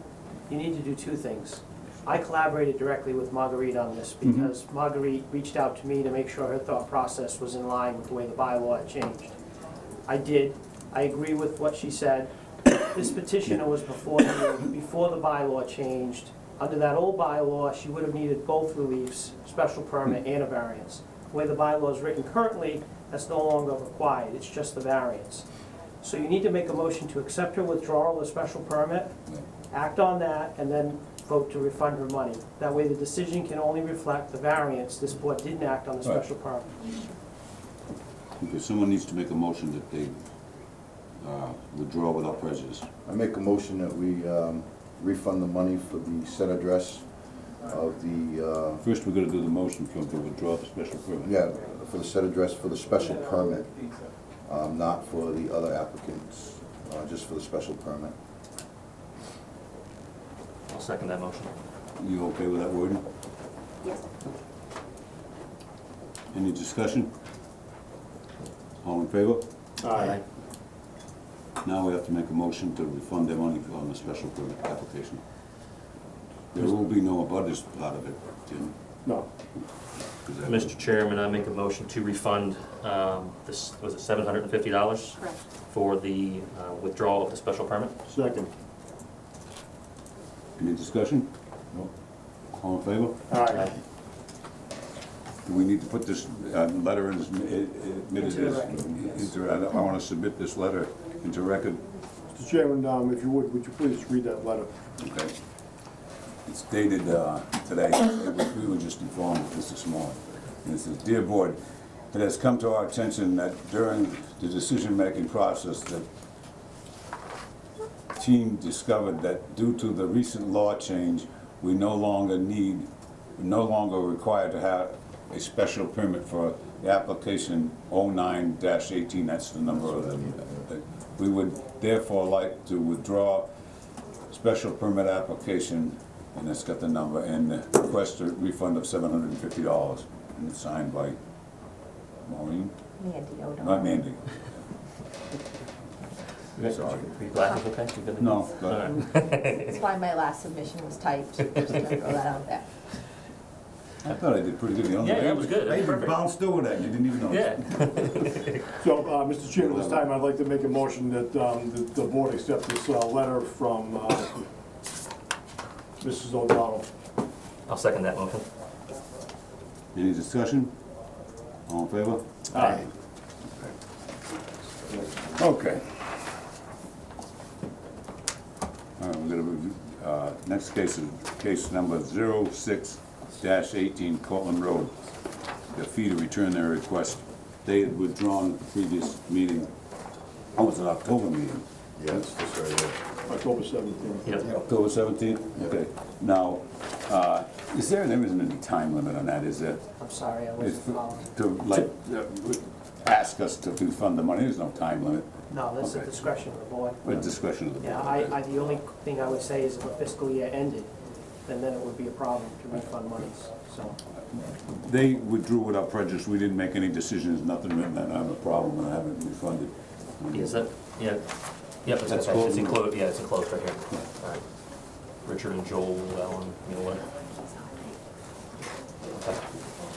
You need to do two things. I collaborated directly with Marguerite on this because Marguerite reached out to me to make sure her thought process was in line with the way the bylaw had changed. I did. I agree with what she said. This petitioner was before, the- before the bylaw changed. Under that old bylaw, she would have needed both reliefs, special permit and a variance. The way the bylaw is written currently, that's no longer required. It's just the variance. So you need to make a motion to accept her withdrawal of the special permit, act on that, and then vote to refund her money. That way, the decision can only reflect the variance, this board didn't act on the Right. special permit. Okay, someone needs to make a motion that they uh, withdraw without prejudice. I make a motion that we um, refund the money for the set address of the, uh, First, we're gonna do the motion for to withdraw the special permit. yeah, for the set address for the special permit, um, not for the other applicants, uh, just for the special permit. I'll second that motion. You okay with that wording? Yes. Any discussion? All in favor? Aye. Now we have to make a motion to refund their money on the special permit application. There will be no abutters part of it, Jim. No. 'cause that- Mr. Chairman, I make a motion to refund, um, this, was it seven hundred and fifty dollars? Correct. For the uh, withdrawal of the special permit? Second. Any discussion? No. All in favor? Aye. Do we need to put this uh, letter in, as mi- i- admitted Into the as, record, into- I I wanna submit this letter into record, Mr. Chairman, um, if you would, would you please read that letter? okay? It's dated uh, today, It was- we were just informed of this this morning. And it says, "Dear Board, it has come to our attention that during the decision-making process that team discovered that due to the recent law change, we no longer need, no longer required to have a special permit for the application 09-18, that's the number of the, we would therefore like to withdraw special permit application, and it's got the number, and request a refund of $750, and it's signed by Maureen, Mandy O'Donnell. not Mandy. Sorry. Are you glad it's okay? You good to go? No, All but- right. That's why my last submission was typed, just to throw that out there. I thought I did pretty good. The only Yeah, that thing- was good. That I was even perfect. bounced over that, you didn't even notice. Yeah. So, uh, Mr. Chairman, this time I'd like to make a motion that, um, the, the board accept this, uh, letter from, uh, Mrs. O'Donnell. I'll second that motion. Any discussion? All in favor? Aye. Okay. All right, we're gonna, review- uh, next case is case number zero six dash eighteen Cortland Road. The fee to return their request. They had withdrawn at the previous meeting. Oh, it's an October meeting. Yes, that's right, yeah. October seventeenth. Yep. October seventeenth? Okay. Now, uh, is there, there isn't any time limit on that, is there? I'm sorry, I It's wasn't To, to, following. like, uh, ask us to refund the money, there's no time limit, No, that's the Okay. discretion of the board. but discretion of the board. Yeah, I, I, the only thing I would say is if the fiscal year ended, then then it would be a problem to refund monies, so. They withdrew without prejudice, we didn't make any decisions, nothing written, and I have a problem, and I haven't refunded. Is that, yeah, yep, it's, That's it's cool. enclosed, yeah, it's enclosed right here. All right. Richard and Joel Allen, you know what?